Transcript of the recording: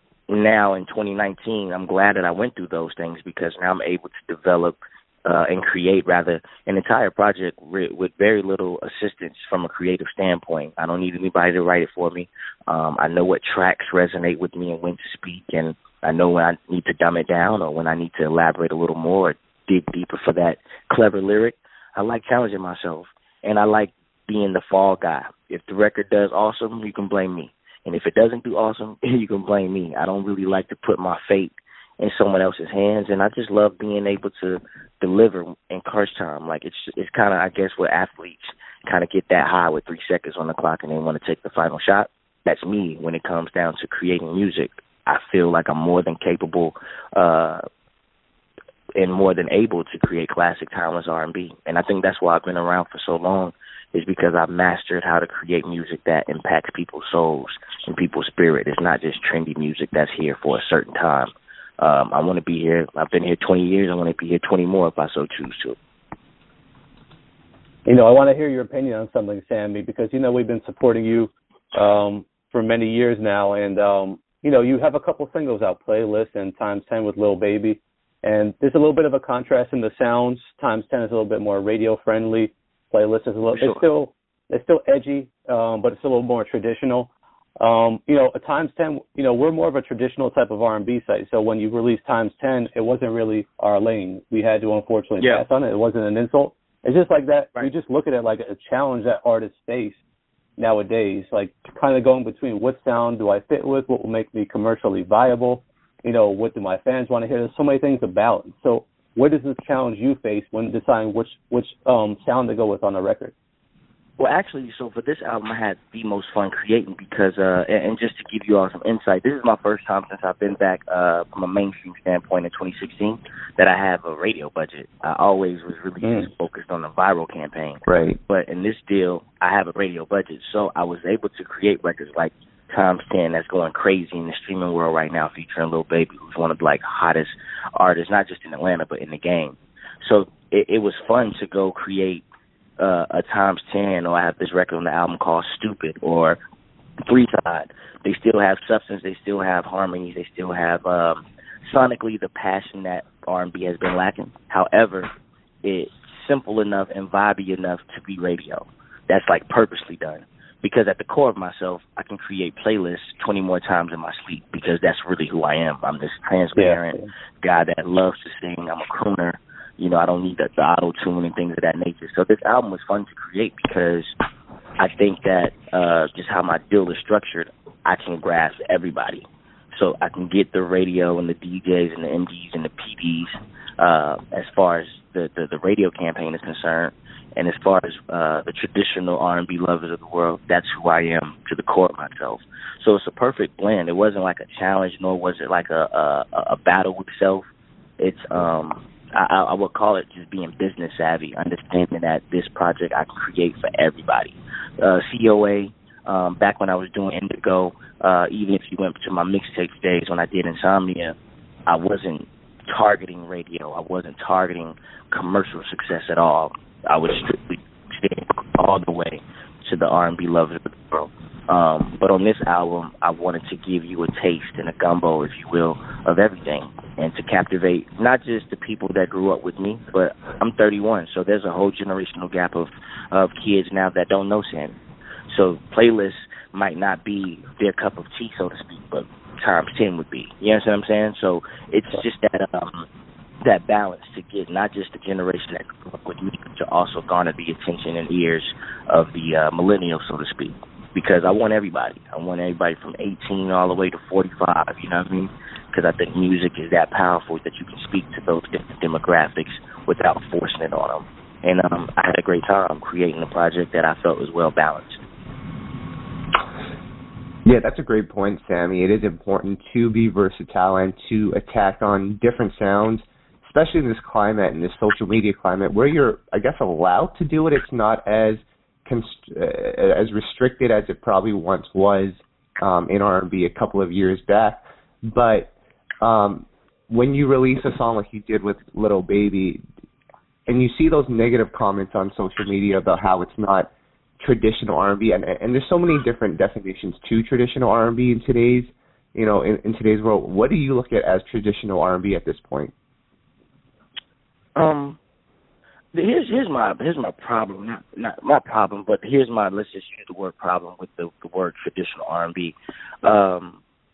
now in 2019, I'm glad that I went through those things because now I'm able to develop uh, and create rather an entire project with, with very little assistance from a creative standpoint. I don't need anybody to write it for me. Um, I know what tracks resonate with me and when to speak, and I know when I need to dumb it down or when I need to elaborate a little more, or dig deeper for that clever lyric. I like challenging myself, and I like being the fall guy. If the record does awesome, you can blame me. And if it doesn't do awesome, you can blame me. I don't really like to put my fate in someone else's hands, and I just love being able to deliver in crunch time. Like it's it's kind of I guess what athletes kind of get that high with three seconds on the clock and they want to take the final shot. That's me when it comes down to creating music. I feel like I'm more than capable uh and more than able to create classic timeless R&B. And I think that's why I've been around for so long is because I've mastered how to create music that impacts people's souls and people's spirit. It's not just trendy music that's here for a certain time. Um, I want to be here. I've been here 20 years. I want to be here 20 more if I so choose to. You know, I want to hear your opinion on something, Sammie, because you know we've been supporting you um, for many years now, and um, you know you have a couple singles out, "Playlist" and "Times 10" with Lil Baby, and there's a little bit of a contrast in the sounds. "Times 10" is a little bit more radio friendly playlist is a little. Sure. It's still it's still edgy, um, but it's a little more traditional. Um, you know, at times ten, you know, we're more of a traditional type of R and B site. So when you release times ten, it wasn't really our lane. We had to unfortunately Yeah. pass on it. It wasn't an insult. It's just like that. We just look at it like a challenge that artists face nowadays. Like kind of going between what sound do I fit with, what will make me commercially viable. You know, what do my fans want to hear? There's so many things to balance. So what is this challenge you face when deciding which which um sound to go with on a record? Well, actually, so for this album, I had the most fun creating because, uh, and, and just to give you all some insight, this is my first time since I've been back uh, from a mainstream standpoint in 2016 that I have a radio budget. I always was really Mm. just focused on the viral campaign. Right. But in this deal, I have a radio budget, so I was able to create records like Times 10 that's going crazy in the streaming world right now, featuring Lil Baby, who's one of the like hottest artists, not just in Atlanta but in the game. So it, it was fun to go create uh, a Times 10, or I have this record on the album called Stupid, or Three Side. They still have substance, they still have harmonies, they still have um, sonically the passion that R&B has been lacking. However, it's simple enough and vibey enough to be radio. That's like purposely done. Because at the core of myself, I can create playlists 20 more times in my sleep because that's really who I am. I'm this transparent guy that loves to sing. I'm a crooner. You know, I don't need the, the auto tune and things of that nature. So this album was fun to create because I think that uh, just how my deal is structured, I can grasp everybody. So I can get the radio and the DJs and the MDs and the PDs uh, as far as the, the the radio campaign is concerned, and as far as uh, the traditional R&B lovers of the world, that's who I am to the core of myself. So it's a perfect blend. It wasn't like a challenge, nor was it like a a, a battle with self. It's um I, I would call it just being business savvy, understanding that this project I create for everybody. Uh, COA, um, back when I was doing Indigo, uh, even if you went to my mixtape days when I did Insomnia, I wasn't targeting radio. I wasn't targeting commercial success at all. I was strictly all the way to the R&B lovers of the world. Um, but on this album, I wanted to give you a taste and a gumbo, if you will, of everything, and to captivate not just the people that grew up with me, but I'm 31, so there's a whole generational gap of of kids now that don't know Sammie. So playlists might not be their cup of tea, so to speak, but times ten would be. You understand what I'm saying? So it's just that um that balance to get not just the generation that grew up with me, but to also garner the attention and ears of the uh, millennials, so to speak. Because I want everybody. I want everybody from 18 all the way to 45. You know what I mean? Because I think music is that powerful that you can speak to those different demographics without forcing it on them. And um, I had a great time creating a project that I felt was well balanced. Yeah, that's a great point, Sammie. It is important to be versatile and to attack on different sounds, especially in this climate, in this social media climate, where you're, I guess, allowed to do it. It's not as const- uh, as restricted as it probably once was um, in R&B a couple of years back. But um, when you release a song like you did with Little Baby, and you see those negative comments on social media about how it's not traditional R&B, and and there's so many different definitions to traditional R&B in today's you know in, in today's world. What do you look at as traditional R&B at this point? Um, here's here's my here's my problem. Not not my problem, but here's my let's just use the word problem with the, the word traditional R&B. Um,